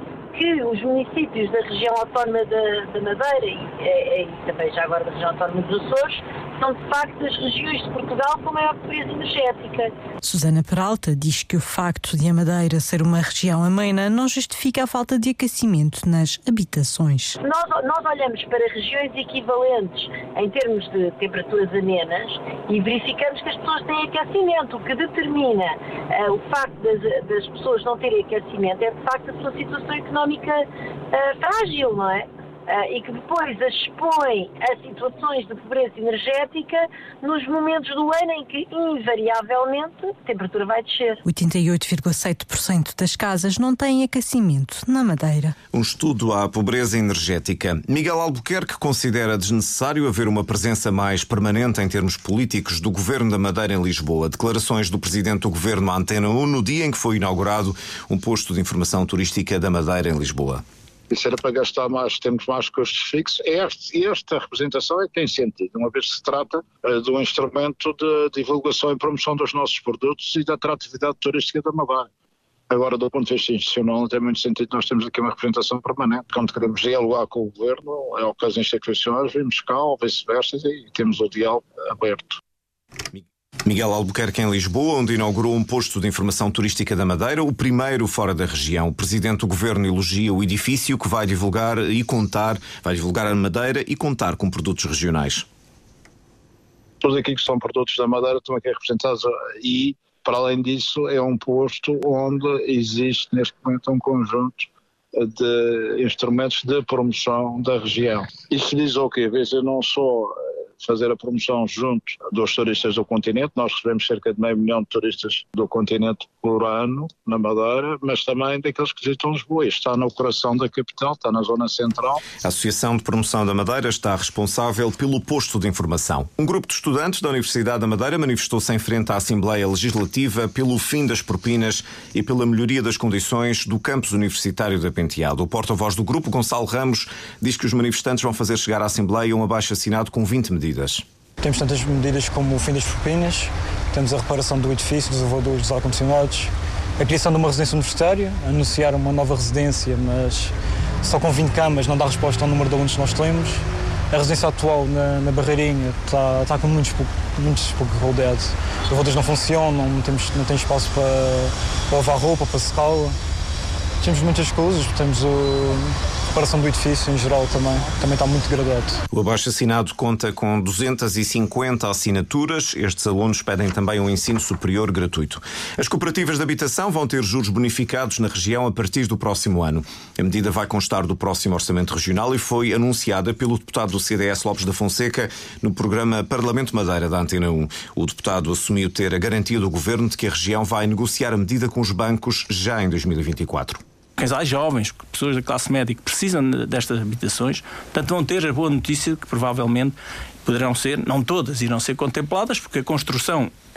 que os municípios da região autónoma da, Madeira e, e, e, também já agora da região autónoma dos Açores são de facto as regiões de Portugal com maior pobreza energética. Susana Peralta diz que o facto de a Madeira ser uma região amena não justifica a falta de aquecimento nas habitações. Nós, nós olhamos para regiões equivalentes em termos de temperaturas amenas e verificamos que as pessoas têm aquecimento. O que determina uh, o facto das, das, pessoas não terem aquecimento é de facto a sua situação económica uh, frágil, não é? Uh, e que depois as expõe a situações de pobreza energética nos momentos do ano em que, invariavelmente, a temperatura vai descer. 88,7% das casas não têm aquecimento na Madeira. Um estudo à pobreza energética. Miguel Albuquerque considera desnecessário haver uma presença mais permanente em termos políticos do governo da Madeira em Lisboa. Declarações do presidente do governo à Antena 1 no dia em que foi inaugurado um posto de informação turística da Madeira em Lisboa. Isso era para gastar mais, temos mais custos fixos. Este, esta representação é que tem sentido, uma vez que se trata uh, de um instrumento de divulgação e promoção dos nossos produtos e da atratividade turística da Madeira. Agora, do ponto de vista institucional, não tem muito sentido nós temos aqui uma representação permanente. Quando queremos dialogar com o governo, é o caso das instituições, vimos cá ou vice-versa e temos o diálogo aberto. Miguel Albuquerque em Lisboa, onde inaugurou um posto de informação turística da Madeira, o primeiro fora da região. O presidente do governo elogia o edifício que vai divulgar e contar, vai divulgar a Madeira e contar com produtos regionais. Todos aqui que são produtos da Madeira estão aqui representados e, para além disso, é um posto onde existe neste momento um conjunto de instrumentos de promoção da região. Isso diz o quê? Eu não sou fazer a promoção junto dos turistas do continente. Nós recebemos cerca de meio milhão de turistas do continente por ano na Madeira, mas também daqueles que visitam Lisboa. está no coração da capital, está na zona central. A Associação de Promoção da Madeira está responsável pelo posto de informação. Um grupo de estudantes da Universidade da Madeira manifestou-se em frente à Assembleia Legislativa pelo fim das propinas e pela melhoria das condições do campus universitário da Penteado. O porta-voz do grupo, Gonçalo Ramos, diz que os manifestantes vão fazer chegar à Assembleia um abaixo assinado com 20 medidas medidas? Temos tantas medidas como o fim das propinas, temos a reparação do edifício, dos dos ar-condicionados, a criação de uma residência universitária, anunciar uma nova residência, mas só com 20 camas não dá resposta ao número de alunos que nós temos. A residência atual na, na Barreirinha está, com muitos, muitos pouco rodeado. As rodas não funcionam, não, temos, não tem espaço para, para lavar roupa, para secá-la. Temos muitas coisas, temos o, reparação do edifício em geral também, também está muito degradado. O abaixo-assinado conta com 250 assinaturas. Estes alunos pedem também um ensino superior gratuito. As cooperativas de habitação vão ter juros bonificados na região a partir do próximo ano. A medida vai constar do próximo Orçamento Regional e foi anunciada pelo deputado do CDS Lopes da Fonseca no programa Parlamento Madeira da Antena 1. O deputado assumiu ter a garantia do governo de que a região vai negociar a medida com os bancos já em 2024 casais jovens, pessoas da classe média que precisam destas habitações, portanto vão ter a boa notícia que provavelmente poderão ser, não todas irão ser contempladas, porque a construção